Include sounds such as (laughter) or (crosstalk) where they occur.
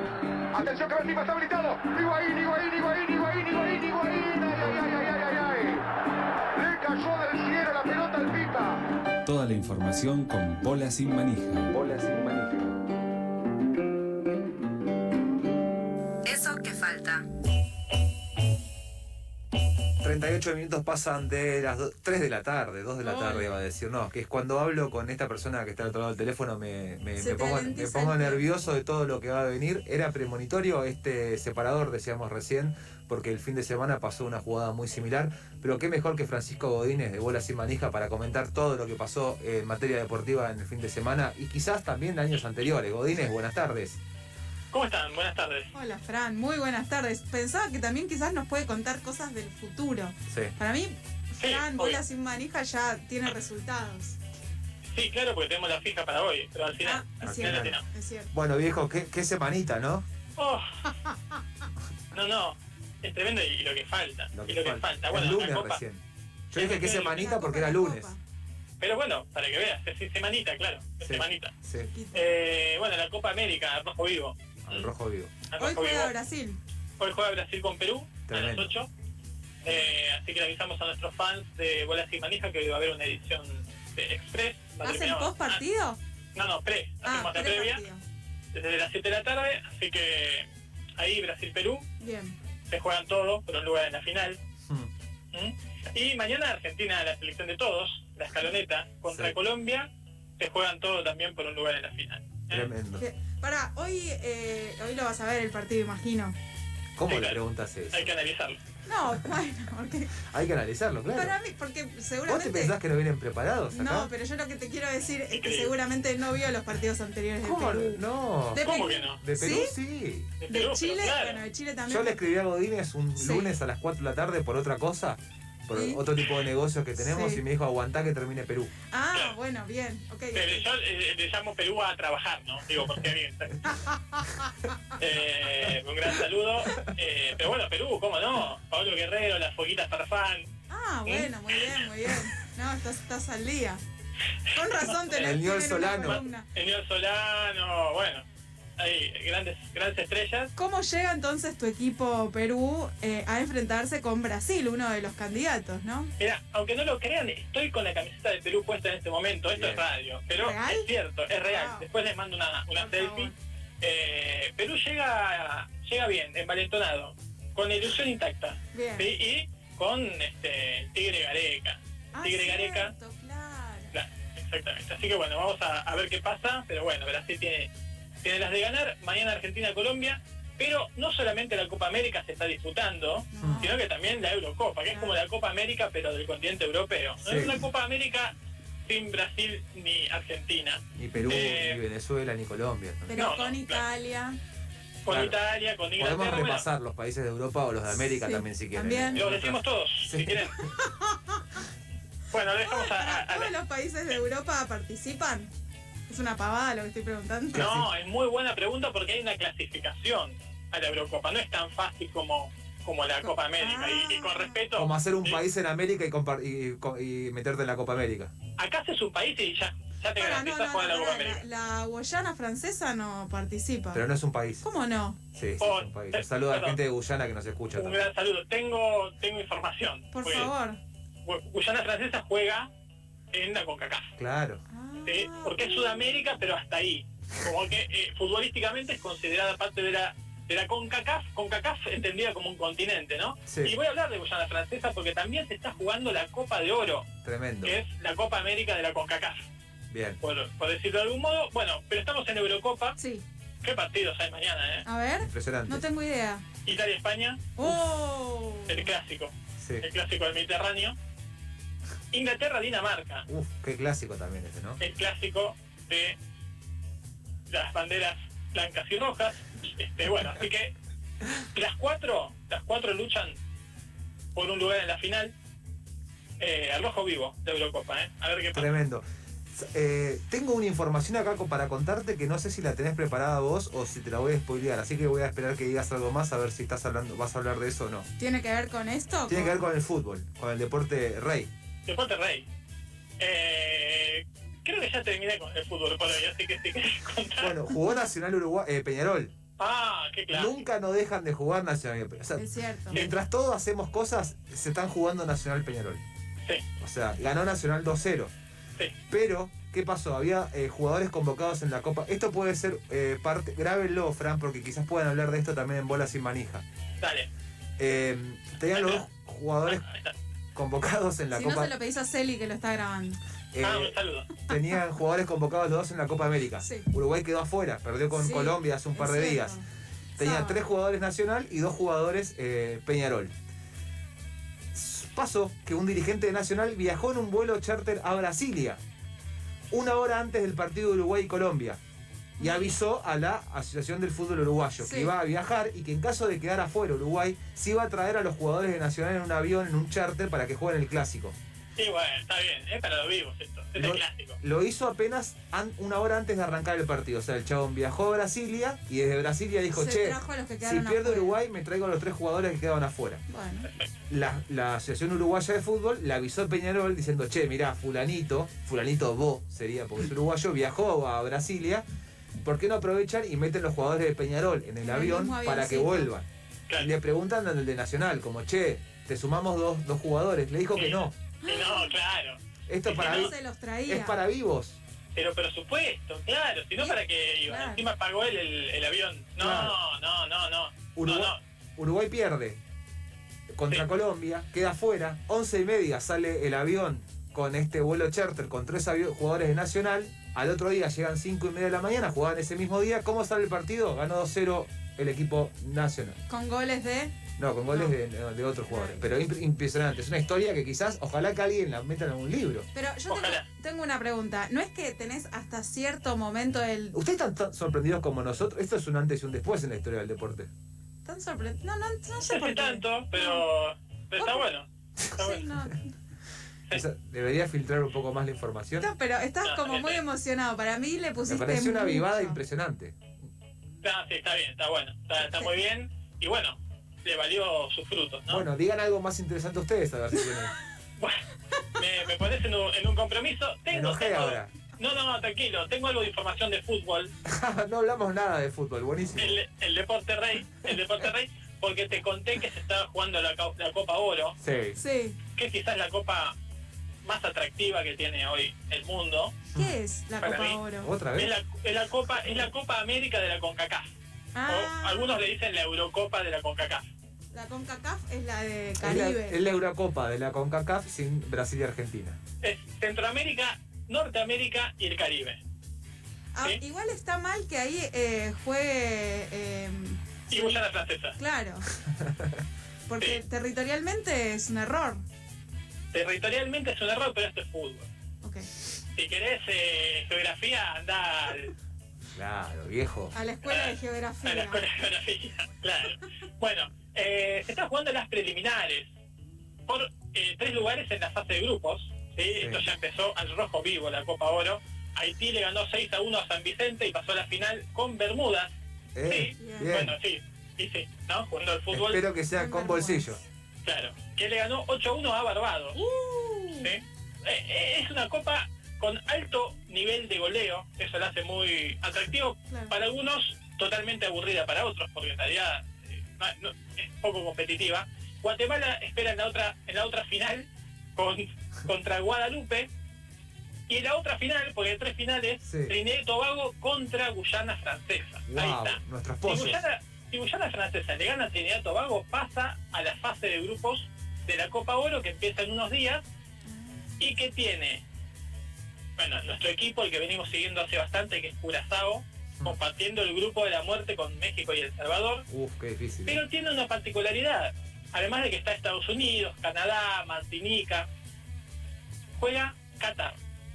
Atención que Benzema está habilitado. Higuaín, Higuaín, Higuaín, Higuaín, Higuaín, Higuaín. Ay, ay, ay, ay, ay, ay, ay. Le cayó del cielo la pelota al Pita. Toda la información con bola sin manija. Bola sin manija. Eso que falta. 38 minutos pasan de las 3 de la tarde, 2 de la tarde iba a decir, no, que es cuando hablo con esta persona que está al otro lado del teléfono me, me- me Se te pongo, ralentiza me el pongo tiempo. nervioso de todo lo que va a venir. Era premonitorio este separador, decíamos recién, porque el fin de semana pasó una jugada muy similar, pero qué mejor que Francisco Godínez de Bola Sin Manija para comentar todo lo que pasó en materia deportiva en el fin de semana y quizás también de años anteriores. Godínez, buenas tardes. ¿Cómo están? Buenas tardes. Hola Fran, muy buenas tardes. Pensaba que también quizás nos puede contar cosas del futuro. Sí. Para mí, Fran, obvio. bola sin manija ya tiene resultados. Sí, claro, porque tenemos la fija para hoy, pero al final, Ah, al es final cierto, la tenemos. es cierto. Bueno viejo, qué, qué semanita, ¿no? Ah. Oh. No, no, es tremendo y lo que falta. y lo que falta. Es Bueno, la lunes copa. recién. Yo dije que Sí, semanita La porque era Copa de la lunes. Copa. Pero bueno, para que veas, es semanita, claro, es Sí. semanita. Sí, Eh, bueno, la Copa América, al rojo vivo. al rojo vivo. Al Hoy rojo vivo. juega Brasil. Hoy juega Brasil con Perú Tremendo. a las 8. Eh, así que le avisamos a nuestros fans de Bola Sin Manija que hoy va a haber una edición de Express. Va a ¿Hacen terminar- post partido? Ah, no, no, pre. Ah, Hacemos la pre previa partido. desde las 7 de la tarde. Así que ahí Brasil-Perú. Bien. se juegan todos por un lugar en la final. Hmm. ¿m? Y mañana Argentina, la selección de todos, la escaloneta, contra Sí. Colombia, se juegan todos también por un lugar en la final. ¿eh? Tremendo. Que- Para, hoy, eh, hoy lo vas a ver el partido, imagino. ¿Cómo Sí, le claro. preguntas eso? Hay que analizarlo. No, (laughs) bueno, porque Hay que analizarlo, para claro. mí, porque ¿Vos te pensás seguramente. que no vienen preparados No, acá? pero yo lo que te quiero decir es que Increíble. seguramente no vio los partidos anteriores de ¿Cómo? Perú. No. De- ¿Cómo que no? De Perú ¿Sí? sí. De De Perú, Chile, pero claro. bueno, de Chile Yo también. le escribí a Godínez un Sí. lunes a las 4 de la tarde por otra cosa, por Sí. otro tipo de negocios que tenemos Sí. y me dijo aguantá que termine Perú. Ah, bueno, bien, ok. Pero yo eh, le llamo Perú a trabajar, ¿no? Digo, porque bien. Eh, un gran saludo. Eh, pero bueno, Perú, ¿cómo no? Pablo Guerrero, las foguitas Farfán. Ah, ¿eh? bueno, muy bien, muy bien. No, estás, estás al día. (laughs) Con razón tenés El tener Niol una Solano. columna. Señor Solano, bueno. Hay grandes, grandes estrellas. ¿Cómo llega entonces tu equipo Perú eh, a enfrentarse con Brasil, uno de los candidatos, no? Mira, aunque no lo crean, estoy con la camiseta de Perú puesta en este momento. Esto Bien. es radio, pero ¿Real? es cierto, es real. Wow. Después les mando una, una Por selfie. favor. Eh, Perú llega llega bien, envalentonado, con la ilusión intacta Bien. ¿sí? y con este Tigre Gareca. Ah, Tigre Gareca. cierto, claro. Claro, exactamente. Así que bueno, vamos a, a ver qué pasa, pero bueno, Brasil tiene, tiene las de ganar. Mañana Argentina-Colombia, pero no solamente la Copa América se está disputando, Mm. No. sino que también la Eurocopa, que es como la Copa América pero del continente europeo. No Sí. es una Copa América sin Brasil ni Argentina, Ni Perú, Eh, ni Venezuela, ni Colombia. Pero No, no, con claro. Italia. con Claro. Italia, con Podemos Inglaterra. bueno, repasar los países de Europa o los de América Sí, también si quieren. ¿eh? también. En lo otras- decimos todos, Sí. si quieren. Bueno, dejamos a, a- Para, a ¿Todos la- los países de Europa participan? Es una pavada lo que estoy preguntando. No, es muy buena pregunta porque hay una clasificación a la Eurocopa. No es tan fácil como, como la Copa América. Y, y con respeto... Como hacer un sí, país en América y, compar- y co- y meterte en la Copa América. Acá haces un país y ya, ya te Pará, no, garantizas no, jugar a la no, Copa pará, América. la, la Guayana francesa no participa. Pero no es un país. ¿Cómo no? Sí, sí, Ah. Oh, es un eh, país. Saluda a la perdón. gente de Guyana que nos escucha Un también. gran saludo. Tengo, tengo información. Por Porque favor. Gu- Guyana Francesa juega en la CONCACAF. Claro. ¿sí? Ah, Porque es Sudamérica, pero hasta ahí. Como que eh, futbolísticamente es considerada parte de la, de la CONCACAF, CONCACAF entendida como un continente, ¿no? Sí. Y voy a hablar de Guyana Francesa porque también se está jugando la Copa de Oro, Tremendo. que es la Copa América de la CONCACAF, Bien. por, por decirlo de algún modo. Bueno, pero estamos en Eurocopa. Sí. ¿Qué partidos hay mañana, eh? A ver, no Impresionante. tengo idea. Italia-España, ¡Oh! el clásico, Sí. el clásico del Mediterráneo. Inglaterra-Dinamarca, Uf, qué clásico también este, ¿no? el clásico de las banderas blancas y rojas. Este, bueno, así que las cuatro, las cuatro luchan por un lugar en la final. Eh, al rojo vivo de Eurocopa, ¿eh? A ver qué pasa. Tremendo. Eh, tengo una información acá co- para contarte que no sé si la tenés preparada vos o si te la voy a spoilear, así que voy a esperar que digas algo más a ver si estás hablando, vas a hablar de eso o no. ¿Tiene que ver con esto? Tiene que ver con el fútbol, con el deporte (laughs) rey. Deporte Rey. Eh, creo que ya terminé con el fútbol por hoy, así que si querés (laughs) contar. Bueno, jugó Nacional Uruguay, eh, Peñarol. Ah, qué claro. Nunca no dejan de jugar Nacional. O sea, Es cierto. mientras todos hacemos cosas, se están jugando Nacional Peñarol. Sí. O sea, ganó Nacional 2-0. Sí. Pero, ¿qué pasó? Había eh, jugadores convocados en la Copa. Esto puede ser eh, parte. Grábenlo, Fran, porque quizás puedan hablar de esto también en bola sin manija. Dale. Eh, tenían los dos jugadores Ah, ahí está. convocados en la si no Copa. se lo pedís a Celi que lo está grabando. eh, Ah, un saludo. tenían jugadores convocados los dos en la Copa América. Sí. Uruguay quedó afuera, perdió con Sí, Colombia hace un par es de días. cierto. Tenía Sábado. tres jugadores Nacional y dos jugadores eh, Peñarol. S- Pasó que un dirigente de Nacional viajó en un vuelo charter a Brasilia, una hora antes del partido de Uruguay-Colombia, y avisó a la Asociación del Fútbol Uruguayo Sí. que iba a viajar y que en caso de quedar afuera Uruguay, se iba a traer a los jugadores de Nacional en un avión, en un charter, para que jueguen el clásico. Sí, bueno, está bien. Es para los vivos esto. Este Lo- es clásico. Lo hizo apenas an- una hora antes de arrancar el partido. O sea, el chabón viajó a Brasilia y desde Brasilia dijo, Se che, trajo a los que si quedaron pierde afuera". Uruguay me traigo a los tres jugadores que quedaban afuera. Bueno, La, la Asociación Uruguaya de Fútbol le avisó a Peñarol diciendo, che, mirá, fulanito, fulanito vos sería porque es uruguayo, viajó a Brasilia, ¿por qué no aprovechan y meten los jugadores de Peñarol en el En el avión mismo para que avioncito. vuelvan? Y Claro. le preguntan al de Nacional, como, che, te sumamos dos, dos jugadores. Le dijo que no. Y no, claro. Esto Y para si mí no se los traía. es para vivos. Pero presupuesto, claro. Si no, ¿para qué iba? Claro. Encima pagó él el, el avión. No, Claro. no, no, no. Uruguay- No, no. Uruguay pierde contra Sí. Colombia, queda fuera, 11 y media sale el avión con este vuelo charter con tres avio- jugadores de Nacional, al otro día llegan 5 y media de la mañana, jugaban ese mismo día, ¿cómo sale el partido? Ganó 2-0 el equipo nacional. con goles de. No, con goles No. de, de otros jugadores, pero imp- impresionante, es una historia que quizás, ojalá que alguien la meta en algún libro. Pero yo tengo, Ojalá. tengo una pregunta. ¿No es que tenés hasta cierto momento el. ¿Ustedes están tan sorprendidos como nosotros? Esto es un antes y un después en la historia del deporte. tan sorprendido? No, no, no No sé por sé qué. tanto, pero, pero está bueno. Está Sí, bueno. no. Esa- debería filtrar un poco más la información. No, pero estás como muy emocionado. Para mí le Me pusiste. pareció una mucho. vivada impresionante. Ah, sí, está bien, está bueno. Está, está muy bien. Y bueno, le valió sus frutos, ¿no? Bueno, digan algo más interesante ustedes, a ver si (laughs) tienen. Me, me pones en un, en un compromiso. Me Tengo, enojé tengo- ahora. (laughs) No, no, no, tranquilo. Tengo algo de información de fútbol. no hablamos nada de fútbol, buenísimo. El, el deporte rey. El deporte rey. Porque te conté que se estaba jugando la, co- la Copa Oro, Sí. Sí. que es quizás la copa más atractiva que tiene hoy el mundo. ¿Qué es la Para Copa mí. Oro? ¿Otra Es vez? la, es la copa es la Copa América de la CONCACAF. O algunos le dicen la Eurocopa de la CONCACAF. Ah, la CONCACAF es la de Es la, Caribe. es la Eurocopa de la CONCACAF sin Brasil y Argentina. Es Centroamérica, Norteamérica y el Caribe. Ah, ¿sí? Igual está mal que ahí eh, juegue. em, Y Guyana Francesa. (laughs) claro. Porque Sí. territorialmente es un error. Territorialmente es un error, pero esto es fútbol. Ok. Si querés eh, geografía, anda al- Claro, viejo. A la escuela de a la geografía. escuela de geografía, (laughs) claro. Bueno, eh, se están jugando las preliminares por eh, tres lugares en la fase de grupos. ¿sí? Esto ya empezó al rojo vivo la Copa Oro. Haití le ganó 6 a 1 a San Vicente y pasó a la final con Bermudas. Eh, Sí, Bien. bien. Bueno, sí, y sí, ¿no? Jugando al fútbol, Espero que sea con bolsillo. claro. Que le ganó 8 a 1 a Barbados. ¿sí? Eh, eh, es una copa con alto nivel de goleo. Eso la hace muy atractivo Claro. para algunos totalmente aburrida para otros, porque en realidad eh, no- no- es poco competitiva. Guatemala espera en la otra, en la otra final con, contra Guadalupe. Y en la otra final, porque hay tres finales, Sí. Trinidad y Tobago contra Guyana Francesa. Ahí Wow, está. nuestros Si pozos. Guyana, si Guyana Francesa le gana a Trinidad y Tobago, pasa a la fase de grupos de la Copa Oro que empieza en unos días y que tiene, bueno, nuestro equipo, el que venimos siguiendo hace bastante, que es Curazao, Mm. compartiendo el grupo de la muerte con México y El Salvador, Uf, qué difícil. pero tiene una particularidad, además de que está Estados Unidos, Canadá, Martinica, juega Qatar. ¿eh?